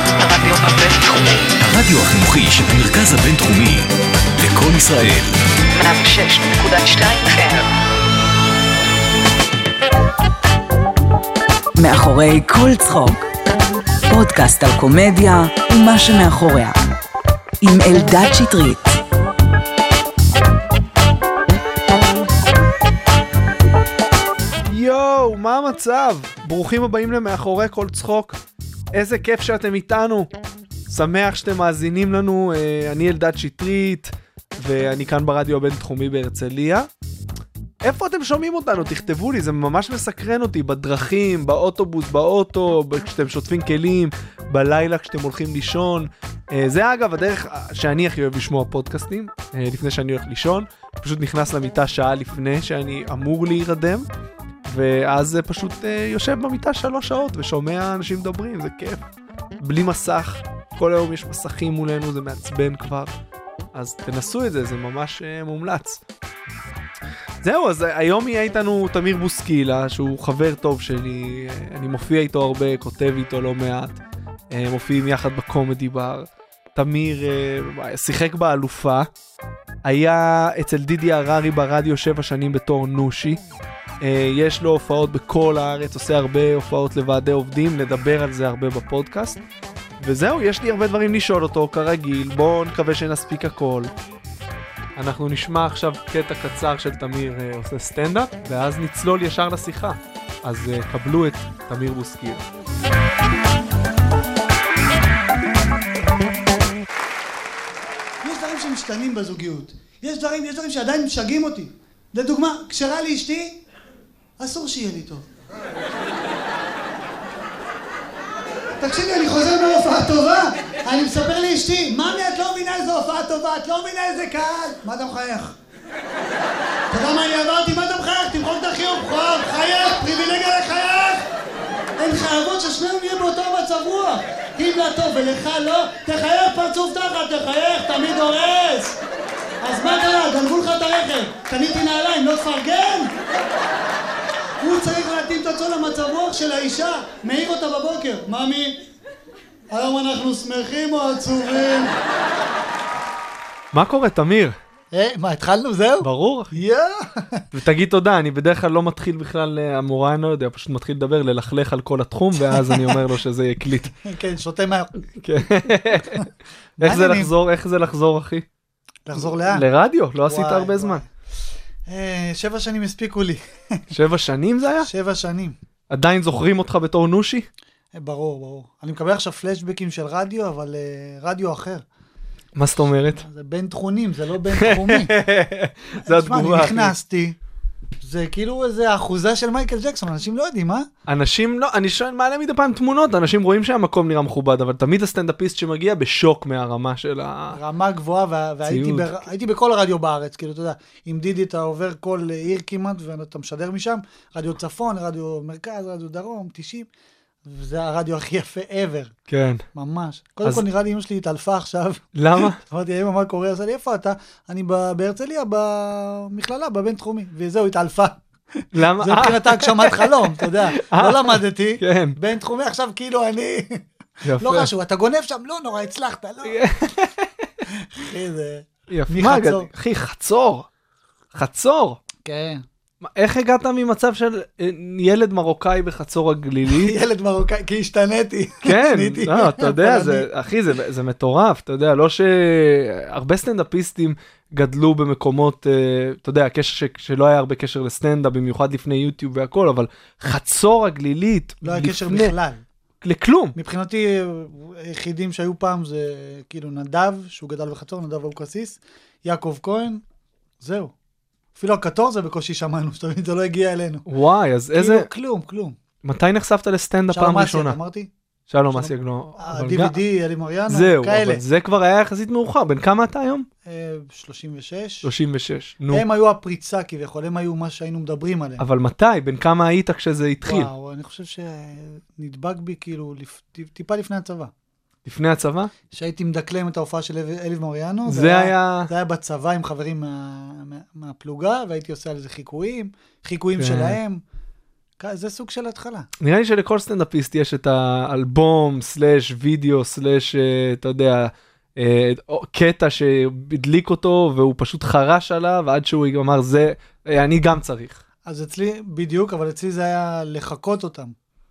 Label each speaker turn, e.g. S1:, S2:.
S1: הרדיו הבינתחומי.
S2: הרדיו החינוכי של המרכז הבינתחומי, לקום ישראל,
S1: 106.2 FM.
S3: מאחורי כל צחוק. פודקאסט על קומדיה ומה שמאחוריה. עם אלדד שטרית.
S4: מה המצב? ברוכים הבאים למאחורי כל צחוק. איזה כיף שאתם איתנו. שמח שאתם מאזינים לנו, אה, אני אלדד שטרית, ואני כאן ברדיו הבינתחומי בהרצליה. איפה אתם שומעים אותנו? תכתבו לי, זה ממש מסקרן אותי, בדרכים, באוטובוס, באוטו, כשאתם שוטפים כלים, בלילה כשאתם הולכים לישון. אה, זה אגב הדרך שאני הכי אוהב לשמוע פודקאסטים, אה, לפני שאני הולך לישון. פשוט נכנס למיטה שעה לפני שאני אמור להירדם. ואז פשוט אה, יושב במיטה שלוש שעות ושומע אנשים מדברים, זה כיף. בלי מסך, כל היום יש מסכים מולנו, זה מעצבן כבר. אז תנסו את זה, זה ממש אה, מומלץ. זהו, אז היום יהיה איתנו תמיר בוסקילה, שהוא חבר טוב שלי, אה, אני מופיע איתו הרבה, כותב איתו לא מעט, מופיעים יחד בקומדי בר. תמיר שיחק באלופה, היה אצל דידי הררי ברדיו שבע שנים בתור נושי. אה, יש לו הופעות בכל הארץ, עושה הרבה הופעות לוועדי עובדים, נדבר על זה הרבה בפודקאסט. וזהו, יש לי הרבה דברים לשאול אותו, כרגיל, בואו נקווה שנספיק הכל. אנחנו נשמע עכשיו קטע קצר של תמיר אה, עושה סטנדאפ, ואז נצלול ישר לשיחה. אז אה, קבלו את תמיר בוסקיר.
S5: יש דברים שמשתנים בזוגיות. יש דברים, יש דברים שעדיין משגעים אותי. לדוגמה, כשרע לי אשתי, אסור שיהיה לי טוב. תקשיבי, אני חוזר מהופעה טובה, אני מספר לאשתי, ממי, את לא מבינה איזה הופעה טובה, את לא מבינה איזה קהל. מה אתה מחייך? אתה יודע מה אני עברתי? מה אתה מחייך? תמחוק את החיוך, חייב, חייך, פריבילגיה לחייך! הן חייבות ששנינו נהיה באותו מצב רוח. אם לה טוב ולך לא, תחייך פרצוף תחת, תחייך, תמיד הורס. אז מה קרה? גנבו לך את הרכב. קניתי נעליים, לא תפרגן? הוא צריך להתאים את עצמו למצב רוח של האישה. מעיר אותה בבוקר. ממי, היום אנחנו שמחים או עצובים?
S4: מה קורה, תמיר?
S5: אה, מה, התחלנו? זהו?
S4: ברור.
S5: יא!
S4: ותגיד תודה, אני בדרך כלל לא מתחיל בכלל, אה, המורה, אני לא יודע, פשוט מתחיל לדבר, ללכלך על כל התחום, ואז אני אומר לו שזה יקליט.
S5: כן, שותה מה...
S4: כן. איך זה? לחזור, איך זה לחזור, אחי?
S5: לחזור לאן?
S4: לרדיו, לא עשית הרבה. זמן.
S5: אה, שבע שנים הספיקו לי.
S4: שבע שנים זה היה?
S5: שבע שנים.
S4: עדיין זוכרים אותך בתור נושי?
S5: אה, ברור, ברור. אני מקבל עכשיו פלשבקים של רדיו, אבל אה, רדיו אחר.
S4: מה זאת אומרת?
S5: זה בין תחונים, זה לא בין תחומי.
S4: זה
S5: תשמע,
S4: התגובה,
S5: אני
S4: אחי.
S5: נכנסתי, זה כאילו איזה אחוזה של מייקל ג'קסון, אנשים לא יודעים, אה?
S4: אנשים לא, אני שואל, מעלה מדי פעם תמונות, אנשים רואים שהמקום נראה מכובד, אבל תמיד הסטנדאפיסט שמגיע בשוק מהרמה של ה...
S5: רמה גבוהה, וה- והייתי. בר- הייתי בכל הרדיו בארץ, כאילו, אתה יודע, עם דידי אתה עובר כל עיר כמעט, ואתה משדר משם, רדיו צפון, רדיו מרכז, רדיו דרום, 90, וזה הרדיו הכי יפה ever,
S4: כן.
S5: ממש. קודם
S4: אז-
S5: כל נראה לי אמא שלי התעלפה עכשיו.
S4: למה?
S5: אמרתי, אמא, מה קורה? עשה לי, איפה אתה? אני בהרצליה, במכללה, בבינתחומי. וזהו, התעלפה.
S4: למה?
S5: זה
S4: אה,
S5: מבחינתה הגשמת חלום, אתה יודע. לא למדתי.
S4: כן.
S5: בינתחומי עכשיו כאילו אני...
S4: יפה.
S5: לא חשוב, אתה גונב שם? לא נורא, הצלחת, לא. אחי, זה...
S4: יפה.
S5: מחצור.
S4: אחי, חצור. חצור.
S5: כן.
S4: איך הגעת ממצב של אה, ילד מרוקאי בחצור הגלילית?
S5: ילד מרוקאי, כי השתניתי.
S4: כן, לא, אתה יודע. זה, אחי, זה, זה מטורף, אתה יודע, לא שהרבה סטנדאפיסטים גדלו במקומות, אה, אתה יודע, קשר ש... שלא היה הרבה קשר לסטנדאפ, במיוחד לפני יוטיוב והכל, אבל חצור הגלילית,
S5: לא היה קשר בכלל.
S4: לכלום.
S5: מבחינתי, היחידים שהיו פעם זה כאילו נדב, שהוא גדל בחצור, נדב אבוקסיס, יעקב כהן, זהו. אפילו הקטור זה בקושי שמענו, שאתה מבין, זה לא הגיע אלינו.
S4: וואי, אז איזה,
S5: כאילו, כלום, כלום.
S4: מתי נחשפת לסטנדאפ פעם ראשונה?
S5: אמרתי?
S4: שלום. אבל גם-
S5: ה-DVD, אלי מריאנו,
S4: זהו,
S5: כאלה.
S4: אבל זה כבר היה יחסית מאוחר, בן כמה אתה היום?
S5: אה, 36.
S4: 36, נו.
S5: הם היו הפריצה כביכול, הם היו מה שהיינו מדברים עליהם.
S4: אבל מתי? בן כמה היית כשזה התחיל?
S5: וואו, אני חושב שנדבק בי כאילו טיפה לפני הצבא.
S4: לפני הצבא?
S5: שהייתי מדקלם את ההופעה של אלי- אלי מריאנו.
S4: זה היה...
S5: זה היה בצבא עם חברים מה, מה, מהפלוגה, והייתי עושה על זה חיקויים, חיקויים
S4: כן.
S5: שלהם. זה סוג של התחלה.
S4: נראה לי שלכל סטנדאפיסט יש את האלבום, סלאש וידאו, סלאש, אה, אתה יודע, אה, קטע שהדליק אותו והוא פשוט חרש עליו עד שהוא אמר זה, אה, אני גם צריך.
S5: אז אצלי, בדיוק, אבל אצלי זה היה לחקות אותם.